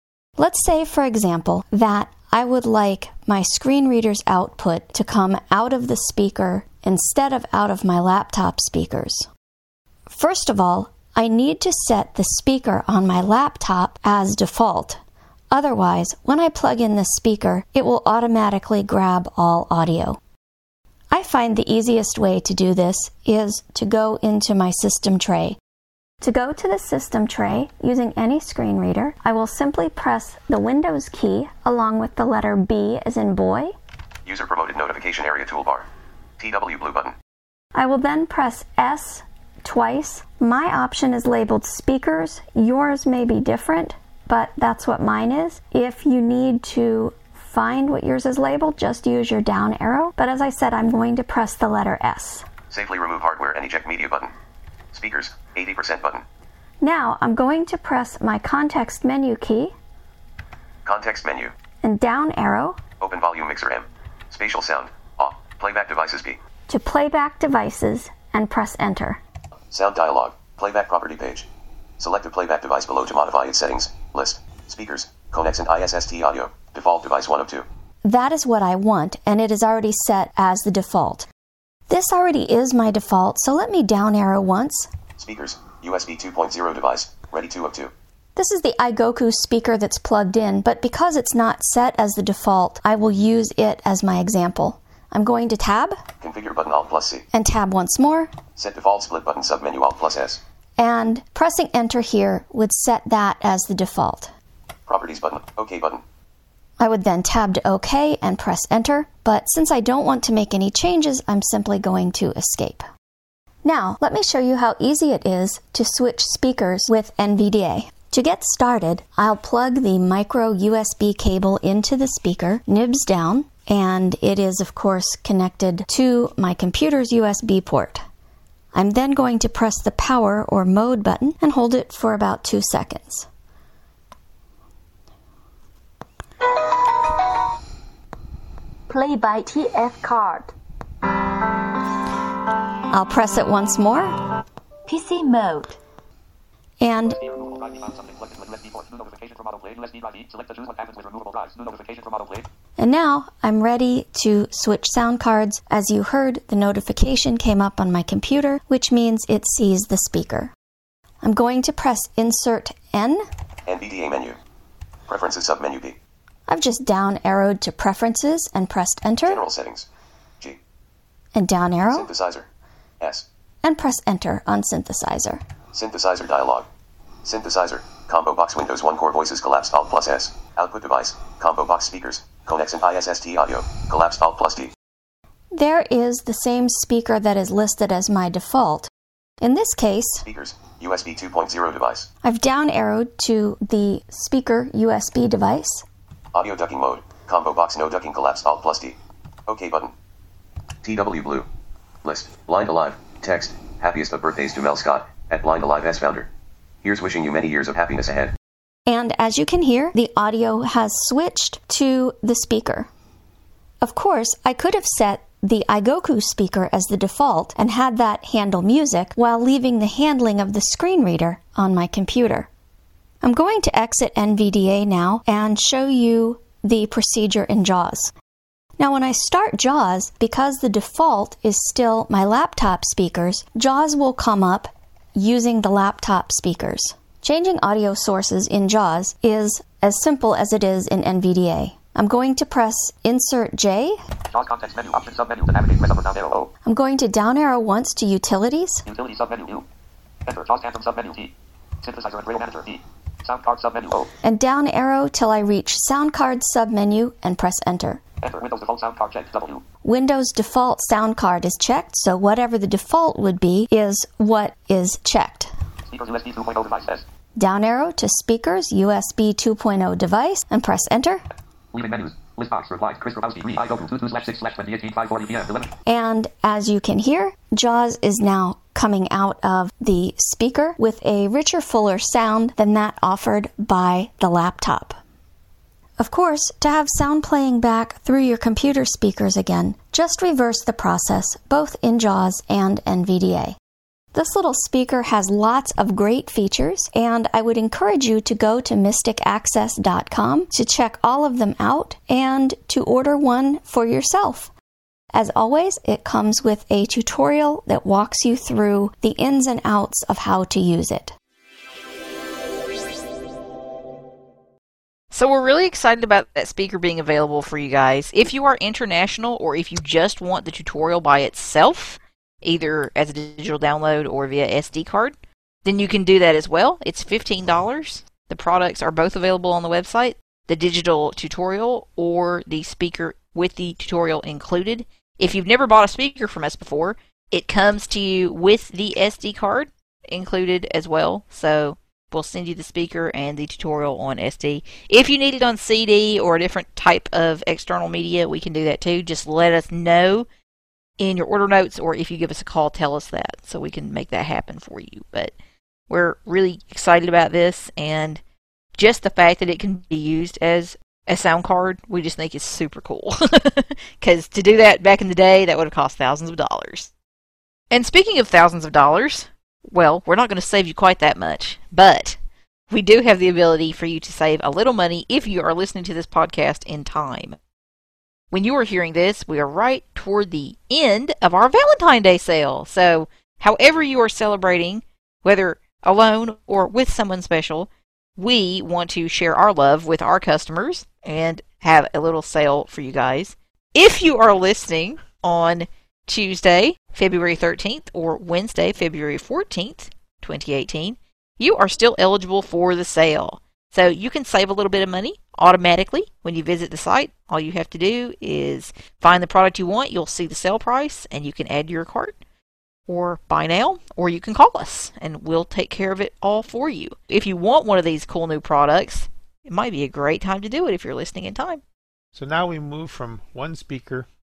Let's say, for example, that I would like my screen reader's output to come out of the speaker instead of out of my laptop speakers. First of all, I need to set the speaker on my laptop as default. Otherwise, when I plug in the speaker, it will automatically grab all audio. I find the easiest way to do this is to go into my system tray. To go to the system tray using any screen reader, I will simply press the Windows key along with the letter B as in boy. User promoted notification area toolbar. TW blue button. I will then press S twice. My option is labeled speakers. Yours may be different but that's what mine is. If you need to find what yours is labeled, just use your down arrow. But as I said, I'm going to press the letter S. Safely remove hardware and eject media button. Speakers, 80% button. Now I'm going to press my context menu key. Context menu. And down arrow. Open volume mixer M. Spatial sound. Off. Playback devices B. To playback devices and press enter. Sound dialog. Playback property page. Select a playback device below to modify its settings. List. Speakers. Conexant ISST audio. Default device 1 of 2. That is what I want, and it is already set as the default. This already is my default, so let me down arrow once. Speakers. USB 2.0 device. Ready 2 of 2. This is the iGoku speaker that's plugged in, but because it's not set as the default, I will use it as my example. I'm going to tab. Configure button Alt plus C. And tab once more. Set default split button submenu Alt plus S and pressing enter here would set that as the default. Properties button, OK button. I would then tab to OK and press enter, but since I don't want to make any changes, I'm simply going to escape. Now, let me show you how easy it is to switch speakers with NVDA. To get started, I'll plug the micro USB cable into the speaker, nibs down, and it is, of course, connected to my computer's USB port. I'm then going to press the power or mode button and hold it for about two seconds. Play by TF card. I'll press it once more. PC mode. And and now I'm ready to switch sound cards. As you heard, the notification came up on my computer, which means it sees the speaker. I'm going to press Insert N. NVDA menu. Preferences submenu B. I've just down arrowed to Preferences and pressed Enter. General settings. G. And down arrow. Synthesizer. S. And press Enter on Synthesizer. Synthesizer dialog. Synthesizer. Combo box Windows OneCore voices collapsed Alt plus S. Output device. Combo box speakers. Conexant ISST audio. Collapsed Alt plus D. There is the same speaker that is listed as my default. In this case, speakers. USB 2.0 device. I've down arrowed to the speaker USB device. Audio ducking mode. Combo box no ducking collapsed Alt plus D. OK button. TW Blue. List. Blind Alive. Text. Happiest of birthdays to Mel Scott, at Blind Alive S founder. Here's wishing you many years of happiness ahead. And as you can hear, the audio has switched to the speaker. Of course, I could have set the iGoku speaker as the default and had that handle music while leaving the handling of the screen reader on my computer. I'm going to exit NVDA now and show you the procedure in JAWS. Now, when I start JAWS, because the default is still my laptop speakers, JAWS will come up using the laptop speakers. Changing audio sources in JAWS is as simple as it is in NVDA. I'm going to press Insert J. Menu option submenu to navigate press up or down arrow. I'm going to down arrow once to Utilities. Utility submenu U. Enter JAWS Anthem submenu T. Synthesizer and Braille Manager E. Sound card submenu oh. and down arrow till I reach Sound Card submenu and press Enter. Enter Windows default sound card checked W. Windows default sound card is checked, so whatever the default would be is what is checked. Speakers USB 2.0 device Down arrow to speakers USB 2.0 device and press enter. Leaving menus. List box replies. Chris Grabowski. Re. I go to 2 2 slash 6 slash 20 18 540 p.m. 11. And as you can hear, JAWS is now coming out of the speaker with a richer, fuller sound than that offered by the laptop. Of course, to have sound playing back through your computer speakers again, just reverse the process both in JAWS and NVDA. This little speaker has lots of great features, and I would encourage you to go to mysticaccess.com to check all of them out and to order one for yourself. As always, it comes with a tutorial that walks you through the ins and outs of how to use it. So we're really excited about that speaker being available for you guys. If you are international or if you just want the tutorial by itself, either as a digital download or via SD card, then you can do that as well. It's $15. The products are both available on the website, the digital tutorial or the speaker with the tutorial included. If you've never bought a speaker from us before, it comes to you with the SD card included as well. So we'll send you the speaker and the tutorial on SD. If you need it on CD or a different type of external media, we can do that too. Just let us know in your order notes or if you give us a call, tell us that so we can make that happen for you. But we're really excited about this and just the fact that it can be used as a sound card, we just think is super cool. Because to do that back in the day, that would have cost thousands of dollars. And speaking of thousands of dollars, well, we're not going to save you quite that much, but we do have the ability for you to save a little money if you are listening to this podcast in time. When you are hearing this, we are right toward the end of our Valentine Day sale. So, however you are celebrating, whether alone or with someone special, we want to share our love with our customers and have a little sale for you guys. If you are listening on Tuesday, February 13th, or Wednesday, February 14th, 2018, you are still eligible for the sale. So you can save a little bit of money automatically when you visit the site. All you have to do is find the product you want, you'll see the sale price, and you can add to your cart or buy now, or you can call us and we'll take care of it all for you. If you want one of these cool new products, it might be a great time to do it if you're listening in time. So now we move from one speaker